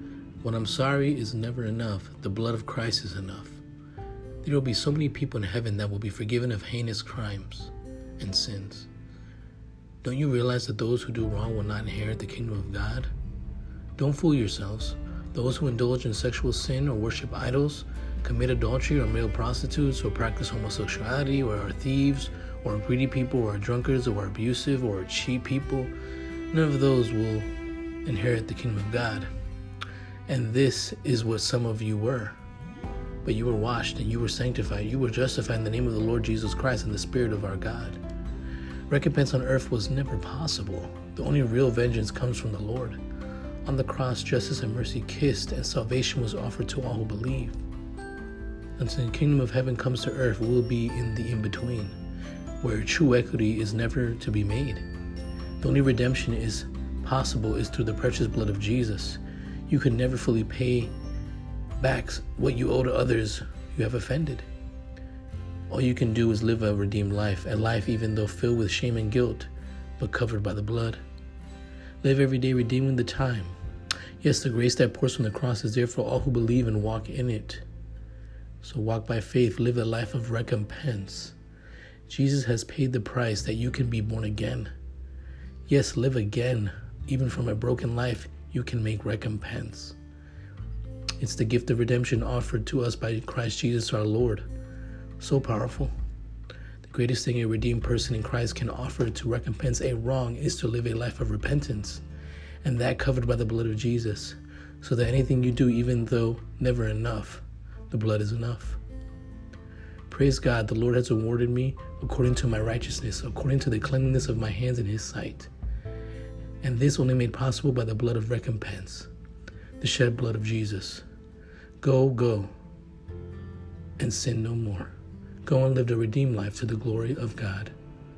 When I'm sorry is never enough, the blood of Christ is enough. There will be so many people in heaven that will be forgiven of heinous crimes and sins. Don't you realize that those who do wrong will not inherit the kingdom of God? Don't fool yourselves. Those who indulge in sexual sin or worship idols, commit adultery or male prostitutes, or practice homosexuality, or are thieves, or greedy people, or are drunkards, or are abusive, or are cheat people, none of those will inherit the kingdom of God. And this is what some of you were. But you were washed and you were sanctified. You were justified in the name of the Lord Jesus Christ and the Spirit of our God. Recompense on earth was never possible. The only real vengeance comes from the Lord. On the cross, justice and mercy kissed, and salvation was offered to all who believe. Until the kingdom of heaven comes to earth, we will be in the in between, where true equity is never to be made. The only redemption is possible is through the precious blood of Jesus. You can never fully pay back what you owe to others you have offended. All you can do is live a redeemed life, a life even though filled with shame and guilt, but covered by the blood. Live every day redeeming the time. Yes, the grace that pours from the cross is there for all who believe and walk in it. So walk by faith, live a life of recompense. Jesus has paid the price that you can be born again. Yes, live again. Even from a broken life, you can make recompense. It's the gift of redemption offered to us by Christ Jesus our Lord. So powerful. The greatest thing a redeemed person in Christ can offer to recompense a wrong is to live a life of repentance, and that covered by the blood of Jesus, so that anything you do, even though never enough, the blood is enough. Praise God, the Lord has awarded me according to my righteousness, according to the cleanliness of my hands in His sight. And this only made possible by the blood of recompense, the shed blood of Jesus. Go, go, and sin no more. Go and live a redeemed life to the glory of God.